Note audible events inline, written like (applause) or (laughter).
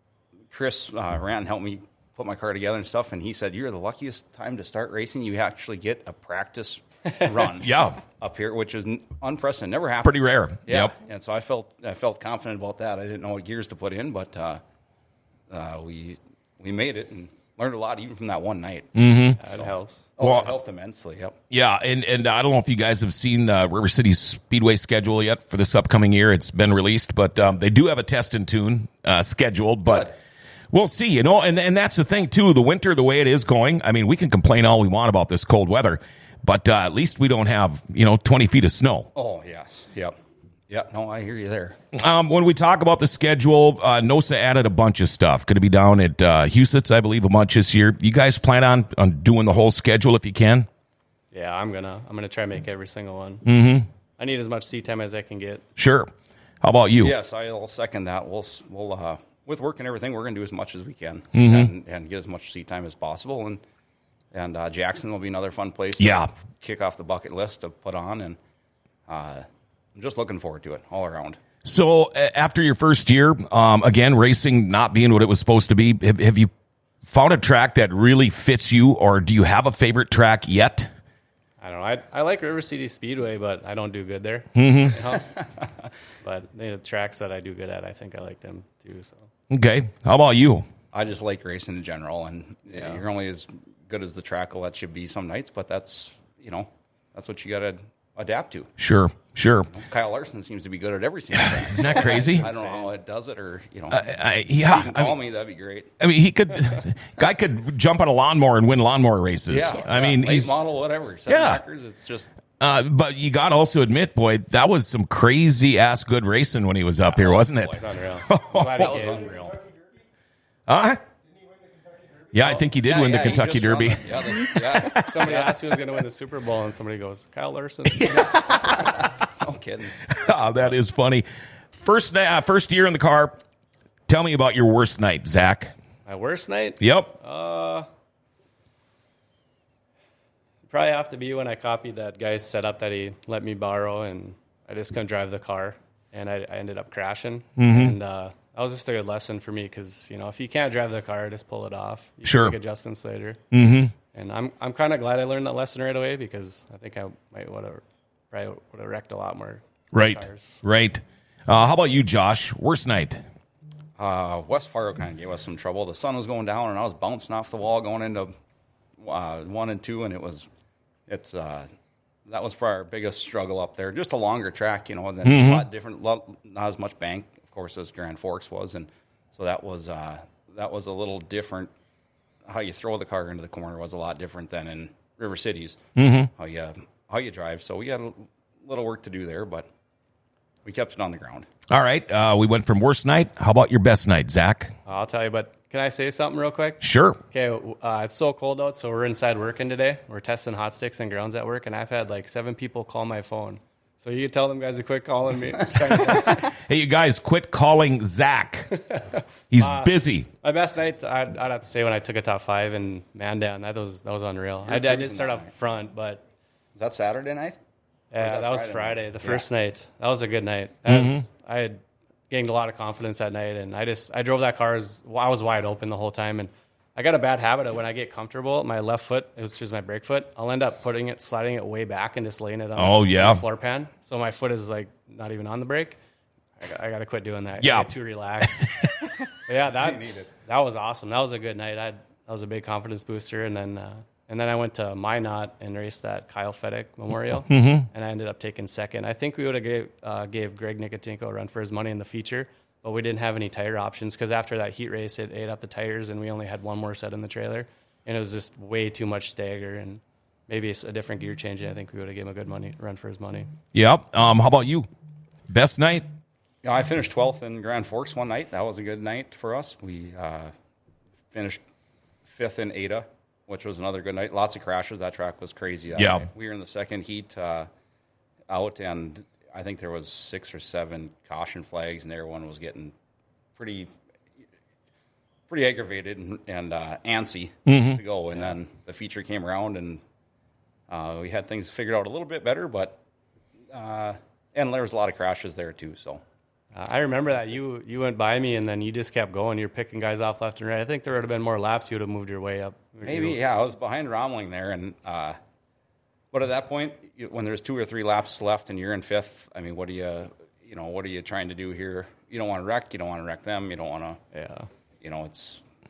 Chris uh, ran and helped me put my car together and stuff, and he said, "You're the luckiest time to start racing. You actually get (laughs) a practice run, Yeah. up here, which is n- unprecedented. Never happened. pretty rare. Yeah. Yep. And so I felt I felt confident about that. I didn't know what gears to put in, but uh, uh, we we made it and learned a lot even from that one night. That helps. Oh, Mm. Well- it helped immensely. Yep. Yeah, and and I don't know if you guys have seen the River City Speedway schedule yet for this upcoming year. It's been released, but um, they do have a test and tune uh, scheduled. But Good. we'll see, you know. And and that's the thing too. The winter, the way it is going, I mean, we can complain all we want about this cold weather, but uh, at least we don't have you know twenty feet of snow. Oh yes. Yep. Yep. No, I hear you there. Um, when we talk about the schedule, uh, NOSA added a bunch of stuff. Going to be down at uh, Husitz, I believe, a bunch this year. You guys plan on on doing the whole schedule if you can. Yeah, I'm gonna I'm gonna try and make every single one. I need as much seat time as I can get. Sure. How about you? Yes, I'll second that. We'll s- we'll uh, with work and everything, we're going to do as much as we can Mm-hmm. and, and get as much seat time as possible. And and uh, Jackson will be another fun place. to Yeah. kick off the bucket list to put on, and uh, I'm just looking forward to it all around. So a- after your first year, um, again, racing not being what it was supposed to be, have, have you found a track that really fits you, or do you have a favorite track yet? I don't know. I, I like River City Speedway, but I don't do good there. You know? but the tracks that I do good at, I think I like them too. So Okay, how about you? I just like racing in general, and yeah, you're only as good as the track will let you be some nights. But that's you know that's what you got to adapt to. Sure, sure. Kyle Larson seems to be good at every single (laughs) track. Isn't that (laughs) crazy? I don't know how it does it, or you know, I, you yeah, can Uh, I call mean, me. That'd be great. I mean, he could, (laughs) guy could jump on a lawnmower and win lawnmower races. I mean, late he's model, whatever. Seven Yeah. Records, it's just Uh, but you got to also admit, boy, that was some crazy ass good racing when he was up here, wasn't it? it's unreal. Glad that I was did. unreal. Huh? Yeah, I think he did Yeah, win the yeah, he Kentucky just won (laughs) Derby. the- yeah, the- yeah, (laughs) Somebody asked who was going to win the Super Bowl, and somebody goes, Kyle Larson. no kidding. Ah, that is funny. First night, uh, first year in the car. Tell me about your worst night, Zach. My worst night? Yep. Oh, Probably have to be when I copied that guy's setup that he let me borrow, and I just couldn't drive the car, and I, I ended up crashing. And uh, that was just a good lesson for me because you know if you can't drive the car, just pull it off. You can Sure. Make adjustments later. Mm-hmm. And I'm I'm kind of glad I learned that lesson right away because I think I might would have probably would have wrecked a lot more. right. cars. Right. Uh, how about you, Josh? Worst night. Uh, West Fargo kind of gave us some trouble. The sun was going down, and I was bouncing off the wall going into uh, one and two, and it was it's uh, that was probably our biggest struggle up there. Just a longer track, you know, and then a lot different, lot, not as much bank, of course, as Grand Forks was, and so that was uh, that was a little different. How you throw the car into the corner was a lot different than in River Cities. Mm-hmm. How you how you drive. So we had a little work to do there, but we kept it on the ground. All right. Uh, we went from worst night. How about your best night, Zach? I'll tell you, but can I say something real quick? Sure. Okay, uh, it's so cold out, so we're inside working today. We're testing hot sticks and grounds at work, and I've had like seven people call my phone. So you can tell them guys to quit calling me. Hey, you guys, quit calling (laughs) Zach. He's busy. my best night, I'd, I'd have to say when I took a top five and man down, that was that was unreal. I, did- I did cruising start that off night. front, but Is that Saturday night? yeah, that that, was Friday night? Friday, the Yeah. first night. That was a good night. That Mm-hmm. was- I had gained a lot of confidence that night, and I just I drove that car as I was wide open the whole time, and I got a bad habit of when I get comfortable, my left foot, which is my brake foot, I'll end up putting it, sliding it way back, and just laying it on Oh, yeah. the floor pan. So my foot is like not even on the brake. I got, I got to quit doing that. I Yeah. get too relaxed. But yeah, that that was awesome. That was a good night. I that was a big confidence booster, and then uh, and then I went to Minot and raced that Kyle Fedick Memorial, and I ended up taking second. I think we would have gave uh, gave Greg Nikotinko a run for his money in the feature, but we didn't have any tire options because after that heat race, it ate up the tires, and we only had one more set in the trailer, and it was just way too much stagger and. Maybe it's a different gear change. and I think we would have gave him a good money run for his money. Yep. Um, how about you? Best night? Yeah, I finished 12th in Grand Forks one night. That was a good night for us. We uh, finished fifth in Ada, which was another good night. Lots of crashes. That track was crazy. that Yeah. night. We were in the second heat uh, out, and I think there was six or seven caution flags, and everyone was getting pretty pretty aggravated and, and uh, antsy to go. And then the feature came around, and uh, we had things figured out a little bit better, but uh, and there was a lot of crashes there too. So. Uh, I remember that you you went by me and then you just kept going. You're picking guys off left and right. I think there would have been more laps. You would have moved your way up. Maybe, You- yeah. I was behind Romling there, and uh, but at that point, you, when there's two or three laps left and you're in fifth, I mean, what do you, you know, what are you trying to do here? You don't want to wreck. You don't want to wreck them. You don't want to, yeah. you know, it's